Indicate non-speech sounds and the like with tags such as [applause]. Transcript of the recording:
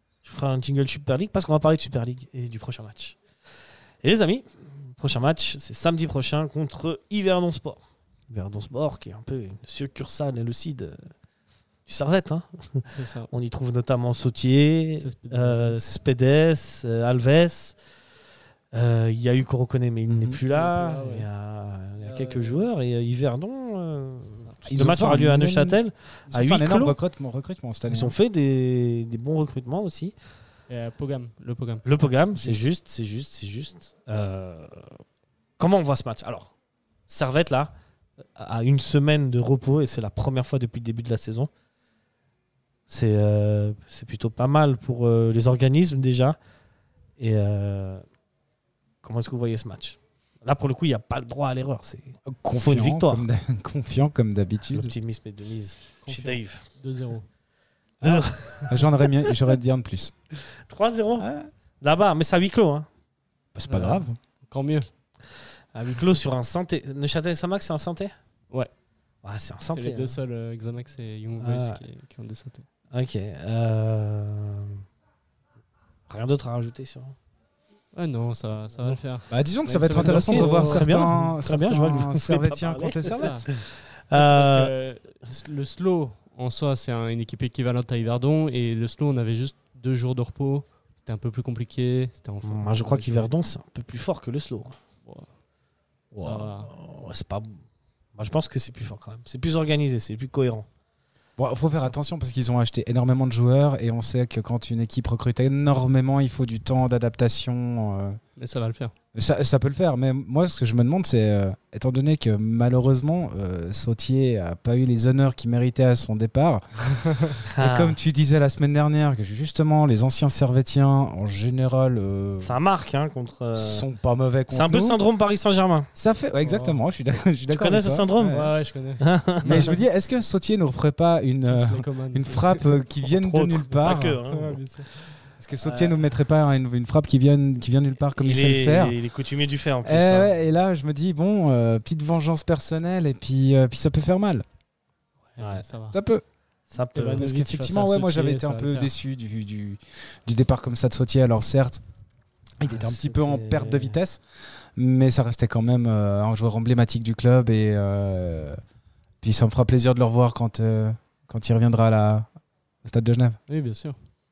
Je ferai un jingle Super League parce qu'on va parler de Super League et du prochain match. Et les amis, prochain match, c'est samedi prochain contre Yverdon Sport. Yverdon Sport qui est un peu une succursale et le CID euh, du Servette. hein. C'est ça. On y trouve notamment Sautier, C'est Spedes. euh, Spedes, euh, Alves. Euh, Il y a eu Corocone, mais il n'est Mhm. plus là. Il est plus là, ouais. Il y a, il y a Euh, quelques joueurs. Et euh, Yverdon, euh, Ils le ont match fait aura un lieu à énorme- Neuchâtel. À Ils ont fait un huis énorme clos. recrutement, recrutement cette année. hein. Ils ont fait des, des bons recrutements aussi. Et, euh, Pogam, le Pogam. Le programme, c'est juste, c'est juste, c'est juste. Euh, comment on voit ce match Alors, Servette, là, a une semaine de repos et c'est la première fois depuis le début de la saison. C'est euh, c'est plutôt pas mal pour euh, les organismes déjà. Et euh, comment est-ce que vous voyez ce match Là, pour le coup, il n'y a pas le droit à l'erreur. C'est confiant, Faut une victoire. Comme d'hab- [laughs] confiant comme d'habitude. l'optimisme est de mise chez Confiant. Dave. 2-0. J'en aurais mis- Ah, j'aurais dit un de plus. 3-0 Ah, là-bas, mais ça huis clos. Hein. bah, c'est pas Euh, grave. Encore mieux. À huis clos Ah sur un synthé. Neuchâtel et Saint-Max, c'est un synthé Ouais. Ouais, c'est un C'est synthé. les deux hein. seuls euh, Xanax et Young Ah. Boys qui, qui ont des synthés. Ok. euh, Rien d'autre à rajouter sur. Ah non, ça, ça va le faire. Bah, disons que ça Même va être semaine intéressant de bloquée, revoir euh, très bien. certains, Très bien, je vois que vous certains voulez pas Servettiens parler. contre le C'est Servette. ça. [laughs] Ah, Euh, Euh, Parce que le slow, en soi, c'est un- une équipe équivalente à Yverdon. Et le slow, on avait juste deux jours de repos. C'était un peu plus compliqué. C'était en forme. Moi, je crois qu'Hiverdon, c'est un peu plus fort que le slow. Ouais. Ouais, Ça va. ouais, c'est pas. Moi, je pense que c'est plus fort quand même. C'est plus organisé, c'est plus cohérent. Bon, faut faire attention parce qu'ils ont acheté énormément de joueurs et on sait que quand une équipe recrute énormément, il faut du temps d'adaptation. euh, Mais ça va le faire. Ça, ça peut le faire, mais moi, ce que je me demande, c'est, euh, étant donné que malheureusement, euh, Sautier a pas eu les honneurs qu'il méritait à son départ, Ah. et comme tu disais la semaine dernière, que justement, les anciens Servetiens, en général, euh, Ça marque hein, contre. euh, sont pas mauvais contre C'est un peu le nous. syndrome Paris Saint-Germain. Ça fait, ouais, exactement, je suis d'ac- [laughs] je suis d'accord. connais avec ce toi. syndrome Ouais. Ouais, ouais, je connais. Mais je me dis, est-ce que Sautier nous referait pas une, euh, Slacoman. une frappe euh, qui vienne Entre de autres, nulle part Pas que. hein. Ouais, bien sûr. Est-ce que Sautier nous mettrait pas une, une frappe qui vient, qui vient nulle part comme il, il, sait est, le faire il est- il est coutumier du fer en plus. Eh hein. ouais, et là, je me dis, bon, euh, petite vengeance personnelle, et puis, euh, puis ça peut faire mal. Ouais. Ça va. Ça peut. Ça peut. Stéphane- Parce Euh, Ivanovic qu'effectivement, face à ouais, moi, Sautier, j'avais été ça un va peu faire. déçu du, du, du départ comme ça de Sautier. Alors, certes, il Ah, était un petit peu en c'était- perte de vitesse, mais ça restait quand même euh, un joueur emblématique du club. Et euh, puis, ça me fera plaisir de le revoir quand, euh, quand il reviendra à la, au Stade de Genève. Oui, bien sûr.